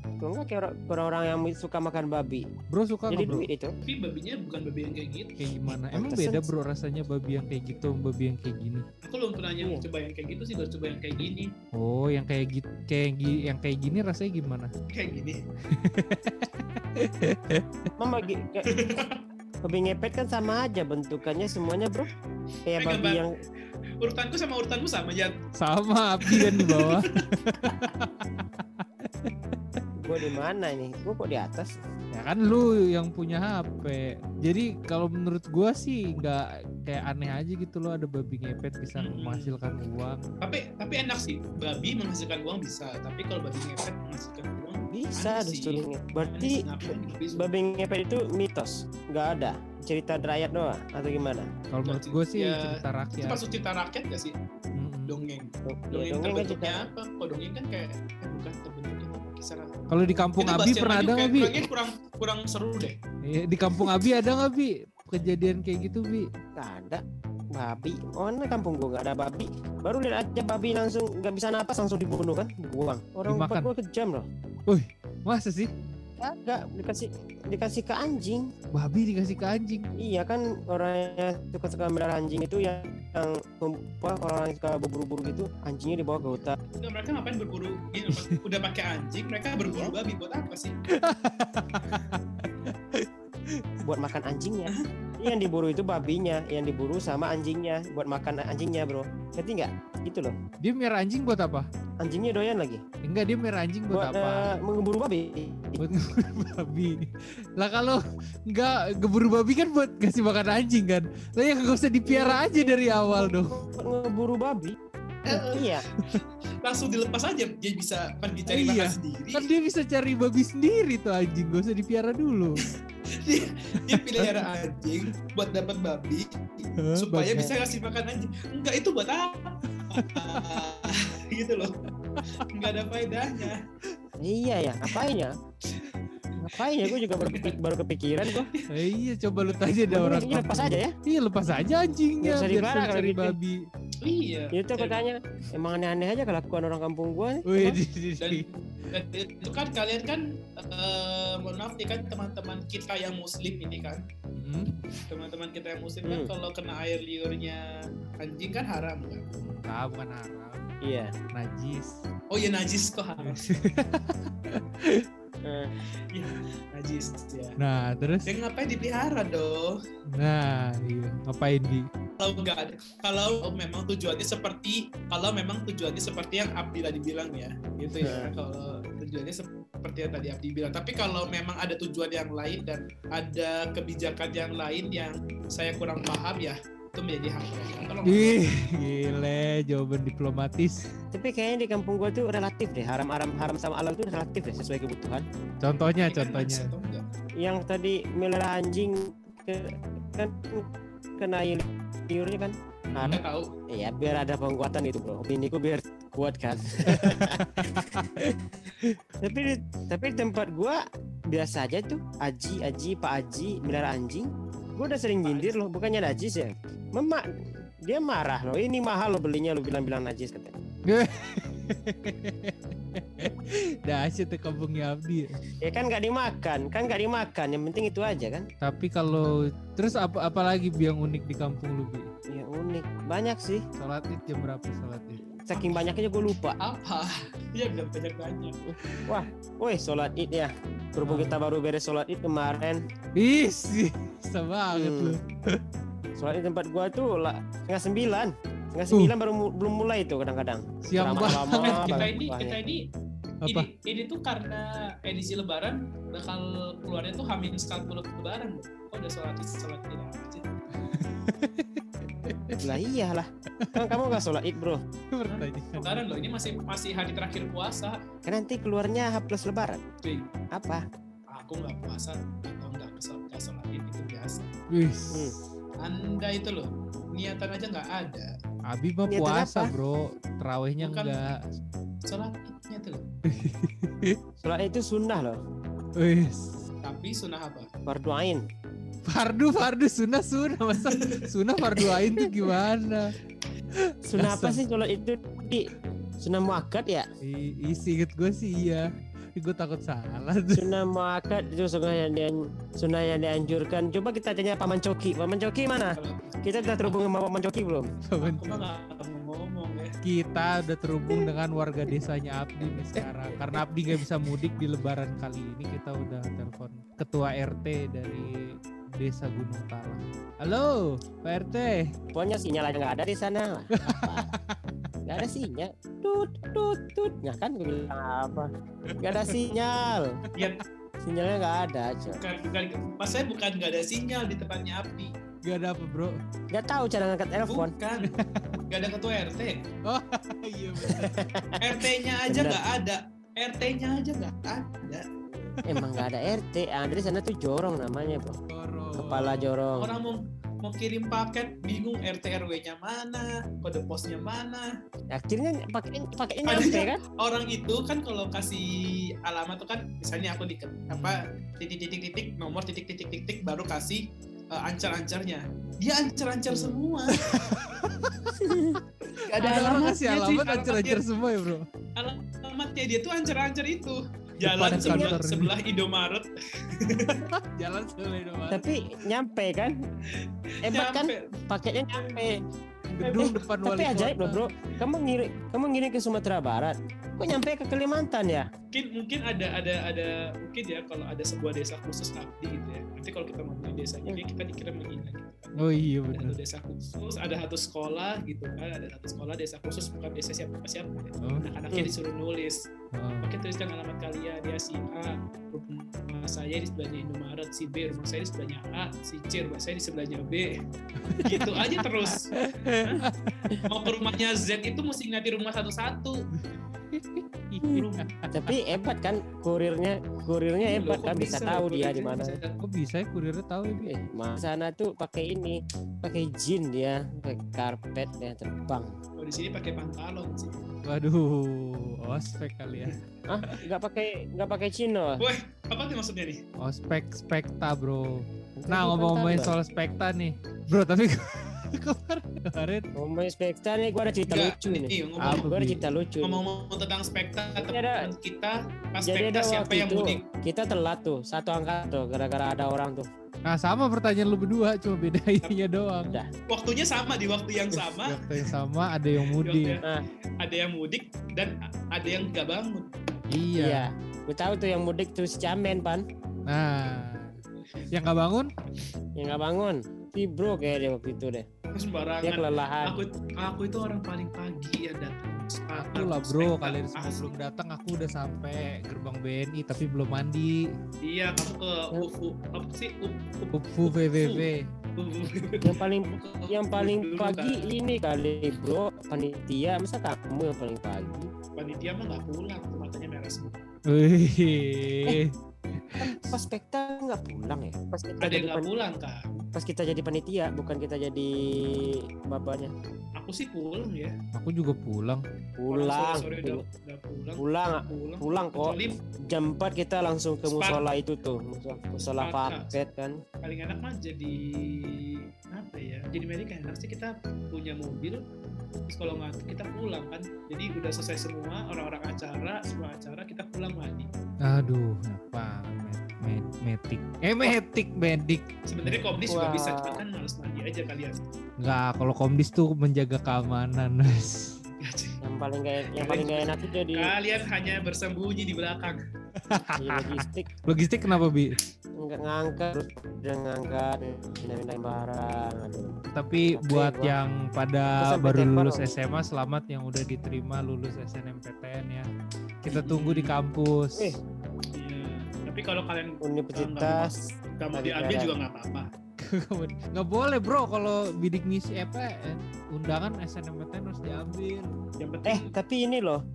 kalau nggak kayak orang- orang-orang yang suka makan babi Bro suka nggak jadi bro? duit itu Tapi babinya bukan babi yang kayak gitu. Kayak gimana? Emang Pantesan beda bro rasanya babi yang kayak gitu sama babi yang kayak gini. Aku belum pernah yang Iya. coba yang kayak gitu sih, baru coba yang kayak gini. Oh, yang kayak gitu, kayak gi- yang kayak gini rasanya gimana? Kayak gini. Emang bagi kayak- babi ngepet kan sama aja bentukannya semuanya bro kayak Kayak babi gambar. yang Urutanku sama urutanmu sama ya. Sama Abdi kan di bawah. gue di mana ini gue kok di atas ya kan lu yang punya HP. Jadi kalau menurut gua sih nggak kayak aneh aja gitu loh ada babi ngepet bisa Mm-mm. menghasilkan uang. Tapi tapi enak sih. Babi menghasilkan uang bisa, tapi kalau babi ngepet menghasilkan uang bisa Aneh sih. disuruhnya aneh sih, berarti ngapain babi suka- babi ngepet itu mitos nggak ada cerita derayat doang atau gimana Kalau menurut gua sih cerita Ya, Itu rakyat. masuk cerita rakyat gak sih? Mm-mm. Dongeng. Dong- Iya, ya, dongeng Dongeng kan cerita terbentuknya apa? Kok dongeng kan kayak eh, bukan terbentuknya apa kisah rakyat. Kalau di kampung Itu Abi bahas pernah zaman ada juga, nggak Bi? Kayaknya kurang kurang seru deh. Iya, Di kampung Abi ada nggak Bi? Kejadian kayak gitu Bi? nggak ada babi mana kampung gua nggak ada babi baru lihat aja babi langsung nggak bisa napas langsung dibunuh kan dibuang orang Dimakan. empat gua kejam loh Masa sih? kagak dikasih dikasih ke anjing Babi dikasih ke anjing. iya kan orang yang suka suka melihara anjing itu yang yang mem- apa, orang yang suka berburu-buru gitu anjingnya dibawa ke hutan Enggak, mereka ngapain berburu? Gini, Mas. udah pakai anjing, mereka berburu babi buat apa sih? buat makan anjingnya yang diburu itu babinya yang diburu sama anjingnya buat makan anjingnya bro ngerti nggak gitu loh Dia merah anjing buat apa? anjingnya doyan lagi Enggak, dia merah anjing buat, buat, apa? eh, mengeburu babi buat ngeburu babi lah kalau nggak geburu babi kan buat kasih makan anjing kan lah ya nggak usah dipiara aja dari awal dong buat ngeburu babi iya Langsung dilepas aja, dia bisa pergi cari Iya. makan sendiri. kan dia bisa cari babi sendiri tuh anjing gak usah dipiara dulu Dia pelihara anjing buat dapat babi Hah, supaya babi. bisa kasih makan anjing. Enggak itu buat apa? gitu loh. Enggak ada faedahnya. iya ya ngapain ya ngapain ya gue juga baru, kepi- baru kepikiran gue Eh, iya coba lu tanya dah orang ini lepas kampung. aja ya iya lepas aja anjingnya Nggak biar usah dipiara suruh kalau cari gitu. babi Iya. Ya, itu Dan- katanya emang aneh-aneh aja kelakuan orang kampung gue Wih, dan, dan itu kan kalian kan eh, mohon maaf nih kan teman-teman kita yang muslim ini kan Hmm, teman-teman kita yang muslim kan Hmm. kalau kena air liurnya anjing kan haram kan enggak Nah, bukan haram iya najis oh ya najis kok haram Eh, najis ya nah terus yang ngapain dipelihara dong nah iya ngapain di kalau nggak ada kalau memang tujuannya seperti kalau memang tujuannya seperti yang Abdi tadi bilang ya gitu Nah. ya kalau tujuannya seperti yang tadi Abdi bilang tapi kalau memang ada tujuan yang lain dan ada kebijakan yang lain yang saya kurang paham ya itu menjadi hak mereka Tolong, ih gile jawaban diplomatis tapi kayaknya di kampung gue tuh relatif deh haram haram haram sama halal tuh relatif deh sesuai kebutuhan contohnya ini kan najis contohnya atau enggak? yang tadi melihara anjing ke, kan kena il- liurnya kan Nggak tahu ya biar ada penguatan itu bro biniku biar kuat kan tapi di, tapi di tempat gua biasa aja tuh aji aji pak aji melihara anjing gua udah sering nyindir loh bukannya najis ya memak dia marah loh ini mahal lo belinya lo bilang-bilang najis katanya Dahsyat tuh kampungnya Abdi. ya kan nggak dimakan kan nggak dimakan yang penting itu aja kan Tapi kalau terus apa apalagi Bi, yang unik di kampung lu Bi? ya unik banyak sih Salat id jam berapa salat id? saking banyaknya gue lupa apa ya udah banyak banyak woi sholat id ya berhubung kita Hmm. baru beres sholat id kemarin Ih, sih, bisa banget Hmm. lu. Soalnya tempat gua tuh lah, setengah sembilan. Setengah sembilan baru mu- belum mulai tuh kadang-kadang. Siang Drama banget lama Hmm. Ya kita banget ini kita buahnya. ini apa? ini ini tuh karena edisi lebaran bakal keluarnya tuh hamin sekali lebaran kok udah sholat id sholat id aja Lah iyalah. Kan kamu gak sholat id bro. Pertanyaan. Lebaran loh, ini masih masih hari terakhir puasa. Kan nanti keluarnya H plus lebaran. Cuy, Apa? aku nggak puasa atau nggak kesel nggak sholat id itu biasa. Wih. Hmm. Anda itu loh niatan aja nggak ada, Abi mah Niatan puasa, apa? Bro. Terawihnya Bukan. enggak. sholat idnya sholatnya itu loh. Sholat itu sunnah loh. Wis. Tapi sunnah apa? Fardu ain. Fardu, fardu, sunnah, sunnah. Masa sunnah fardu ain tuh gimana? Sunnah apa Dasar. sih sholat itu di sunnah muakkad ya? I, isi inget gue sih iya. Gue takut salah tuh. Sunnah muakkad itu sunnah yang dian- sunnah yang dianjurkan. Coba kita tanya Paman Coki. Paman Coki mana? Kalau Kita udah terhubung sama Paman Coki belum? Paman aku mah nggak mau ngomong ya. kita udah terhubung dengan warga desanya Abdi nih sekarang karena Abdi nggak bisa mudik di Lebaran kali ini kita udah telepon ketua RT dari desa Gunung Tarang. Halo Pak RT. Pokoknya sinyal aja nggak ada di sana. Lah, Apa? Nggak ada sinyal. Tut tut tut. Ya kan gue bilang apa? Nggak ada sinyal. Ya Sinyalnya nggak ada aja. bukan bukan pas saya bukan nggak ada sinyal di tempatnya Abdi. Gak ada apa bro? Nggak tahu cara ngangkat telepon. Bukan. Gak ada ketua RT. Iya RT-nya aja Benar. nggak ada. RT-nya aja nggak ada. Emang nggak ada RT. Ada di sana tuh jorong namanya bro. Kepala jorong. Oh. Orang mau mau kirim paket bingung RT RW-nya mana, kode posnya mana. Nah, Akhirnya pakai pakai Ada nyampe juga. kan? Orang itu kan kalau kasih alamat tuh kan misalnya aku di apa titik-titik-titik nomor titik-titik-titik baru kasih eh, ancar-ancarnya. Dia ancar-ancar semua. Gak Ada orang ngasih alamatnya, cuy. alamat ancer-ancer semua ya bro. alamatnya dia tuh ancer-ancer itu. Depan Jalan sebelah, kantor. sebelah Indomaret Jalan selain Tapi nyampe kan? Ya, Hebat kan? nyampe. Paketnya nyampe. gedung depan Tapi wali ajaib kota. loh bro. Kamu ngirim kamu ngirim ke Sumatera Barat. Kok nyampe ke Kalimantan ya? mungkin mungkin ada ada ada mungkin ya kalau ada sebuah desa khusus abdi gitu ya nanti kalau kita ngomongin desanya dia kita dikirim menghina gitu kan Oh iya ada satu benar. desa khusus ada satu sekolah gitu kan ada satu sekolah desa khusus bukan desa siapa siapa ya. Oh, anak-anaknya disuruh nulis oh. pakai tuliskan alamat kalian ya si A rumah saya di sebelahnya Indomaret si B rumah saya di sebelahnya A si C rumah saya di sebelahnya B gitu aja terus Hah? mau ke rumahnya Z itu mesti ngati rumah satu-satu Iya. Belum. Tapi hebat kan kurirnya, kurirnya Iya, hebat loh, kan kok bisa bisa tahu loh, dia di kurirnya mana. bisa Kok bisa ya kurirnya tahu ini? Eh, Mas sana tuh pakai ini, pakai jin dia, pakai karpet dia terbang. Kalau di sini pakai pantalon sih. Waduh, ospek kali ya. Ah, nggak pakai nggak pakai Nah, chino. Weh, apa tuh maksudnya nih? Ospek spekta bro. Tadi Nah ngomong-ngomongin pantalon. soal spekta nih Bro tapi kemarin, kemarin ngomongin spekta nih, gua ada cerita Nggak, lucu nih. nih, Apa, ngomong, Gua ada Bi? cerita lucu. nih. ngomong tentang spekta Jadi ada- teman kita pas Jadi ada spekta siapa waktu yang itu mudik kita telat tuh, satu angkat tuh, gara-gara ada orang tuh. Nah sama pertanyaan lu berdua cuma beda ininya doang waktunya sama di waktu yang sama Waktu Iya, yang sama ada yang di waktu mudik yang- Ah. ada yang mudik dan a- ada yang nggak bangun Iya Iya. Gue tahu tuh yang mudik tuh si Camen, Pan. Nah Yang gak bangun Yang nggak bangun. Si bro kayaknya waktu itu deh. Dia sembarangan kelelahan. aku aku itu orang paling pagi ya, yang datang Aku lah bro kalian semua belum datang aku udah sampai gerbang BNI tapi belum mandi iya kamu ke Ya. UFU apa sih UFU Ufu VVV Yang paling yang paling pagi ini kali bro panitia masa kamu yang paling pagi kan, panitia mah nggak pulang tuh matanya merah semua Wih pas spekta nggak pulang ya pas kita ada yang jadi nggak pan- pulang kan pas kita jadi panitia bukan kita jadi bapaknya aku sih pulang ya Aku juga pulang pulang sore udah, udah pulang pulang pulang pulang kok kecuali jam 4 kita langsung ke Sparta. musola itu tuh musola, musola Sparta. parket kan paling enak mah jadi apa ya jadi medik kan enak sih kita punya mobil terus kalau nggak kita pulang kan jadi udah selesai semua orang-orang acara semua acara kita pulang lagi Aduh apa Metik Eh metik medik sebenarnya komdis juga Wah. bisa cuma kan harus mandi aja kalian Nggak, kalau Komdis tuh menjaga keamanan. Mas. yang paling gak yang paling gak enak itu jadi kalian hanya bersembunyi di belakang di logistik Logistik kenapa bi? nggak ngangkat udah ngangkat pindah-pindah barang aduh Tapi Tapi buat gua- yang pada Gua sampai baru telepon lulus loh. SMA, selamat yang udah diterima lulus SNMPTN ya. Kita Mhm. tunggu di kampus. Eh. Iya. tapi kalau kalian universitas nggak mau Lagi Oh, diambil jalan. juga nggak apa-apa Nggak boleh bro, kalau bidik misi apa eh, undangan SNMPTN harus diambil. yang penting Eh, tapi ini loh.